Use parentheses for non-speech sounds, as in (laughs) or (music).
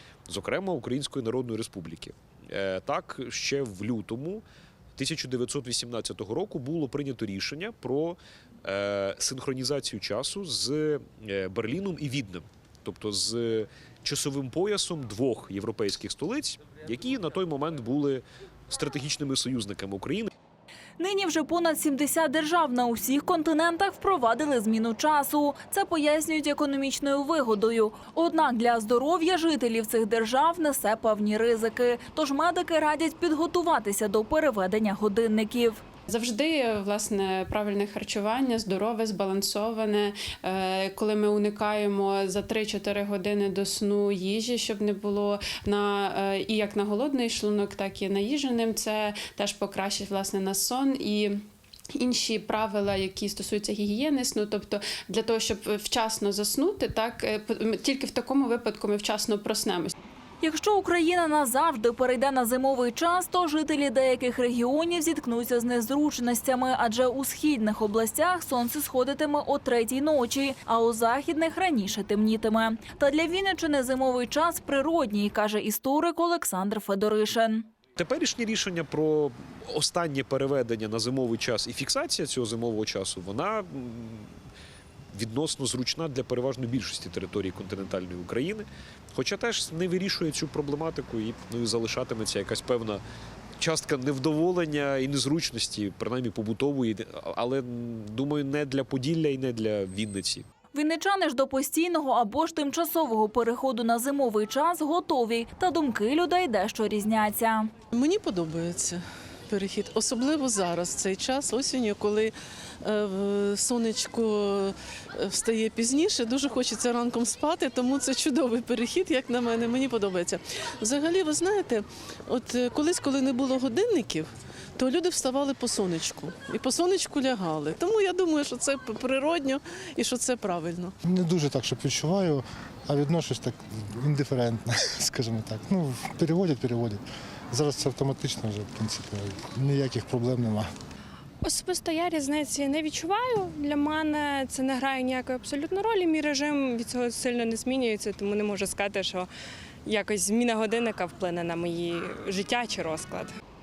зокрема Української Народної Республіки. Е, Так, ще в лютому 1918 року було прийнято рішення про е, синхронізацію часу з Берліном і Віднем, тобто з часовим поясом двох європейських столиць, які на той момент були стратегічними союзниками України. Нині вже понад 70 держав на усіх континентах впровадили зміну часу. Це пояснюють економічною вигодою. Однак для здоров'я жителів цих держав несе певні ризики. Тож медики радять підготуватися до переведення годинників. Завжди власне правильне харчування, здорове, збалансоване. Е, Коли ми уникаємо за 3-4 години до сну їжі, щоб не було на е, і як на голодний шлунок, так і наїженим. Це теж покращить власне на сон і. Інші правила, які стосуються гігієни сну, тобто для того, щоб вчасно заснути, так е, тільки в такому випадку ми вчасно проснемось. Якщо Україна назавжди перейде на зимовий час, то жителі деяких регіонів зіткнуться з незручностями, адже у східних областях сонце сходитиме о третій ночі, а у західних раніше темнітиме. Та для Вінниччини зимовий час природній, каже історик Олександр Федоришин. Теперішнє рішення про останнє переведення на зимовий час і фіксація цього зимового часу, вона відносно зручна для переважної більшості території континентальної України, хоча теж не вирішує цю проблематику і ну, і залишатиметься якась певна частка невдоволення і незручності, принаймні побутової, але думаю, не для Поділля і не для Вінниці. Вінничани ж до постійного або ж тимчасового переходу на зимовий час готові, та думки людей дещо різняться. Мені подобається перехід, особливо зараз, в цей час осінню, коли сонечко е, встає пізніше. Дуже хочеться ранком спати, тому це чудовий перехід, як на мене. Мені подобається. Взагалі, ви знаєте, от е, колись, коли не було годинників. То люди вставали по сонечку і по сонечку лягали. Тому я думаю, що це природньо і що це правильно. Не дуже так, щоб відчуваю, а відношусь так індиферентно, (laughs) скажімо так. Ну, переводять, переводять. Зараз це автоматично вже, в принципі, ніяких проблем нема. Особисто я різниці не відчуваю. Для мене це не грає ніякої абсолютно ролі. Мій режим від цього сильно не змінюється, тому не можу сказати, що якось зміна годинника вплине на мої життя чи розклад.